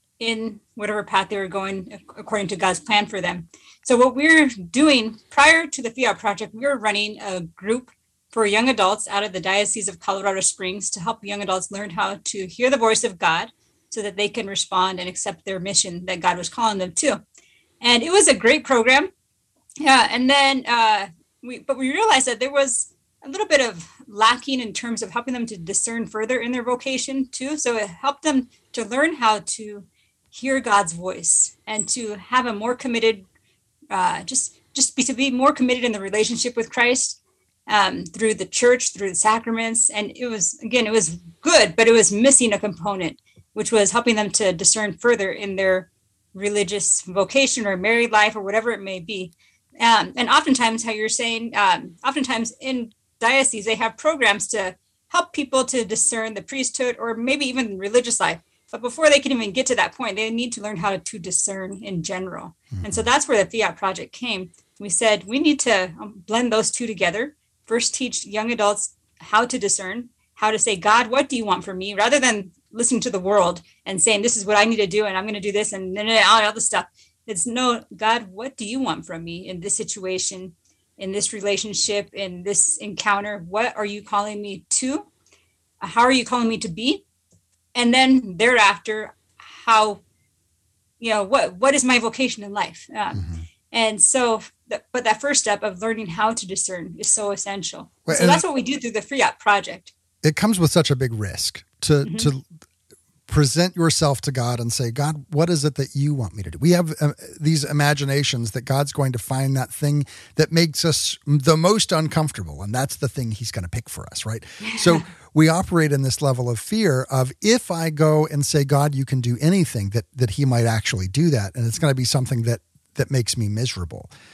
in whatever path they were going according to God's plan for them. So, what we're doing prior to the Fiat Project, we were running a group for young adults out of the Diocese of Colorado Springs to help young adults learn how to hear the voice of God so that they can respond and accept their mission that God was calling them to. And it was a great program. Yeah. And then uh, we but we realized that there was a little bit of lacking in terms of helping them to discern further in their vocation too. So it helped them to learn how to hear God's voice and to have a more committed, uh, just just be to be more committed in the relationship with Christ um, through the church, through the sacraments. And it was again, it was good, but it was missing a component, which was helping them to discern further in their religious vocation or married life or whatever it may be. Um, and oftentimes, how you're saying, um, oftentimes in dioceses, they have programs to help people to discern the priesthood or maybe even religious life. But before they can even get to that point, they need to learn how to discern in general. Mm-hmm. And so that's where the Fiat Project came. We said we need to um, blend those two together. First, teach young adults how to discern, how to say, God, what do you want from me? Rather than listening to the world and saying, this is what I need to do, and I'm going to do this, and then all the stuff. It's no, God, what do you want from me in this situation, in this relationship, in this encounter? What are you calling me to? How are you calling me to be? And then thereafter, how, you know, what what is my vocation in life? Um, mm-hmm. And so, but that first step of learning how to discern is so essential. Well, so that's what we do through the Fiat project. It comes with such a big risk to mm-hmm. to present yourself to God and say, God, what is it that you want me to do? We have uh, these imaginations that God's going to find that thing that makes us the most uncomfortable. And that's the thing he's going to pick for us, right? So we operate in this level of fear of if I go and say, God, you can do anything, that, that he might actually do that. And it's going to be something that, that makes me miserable.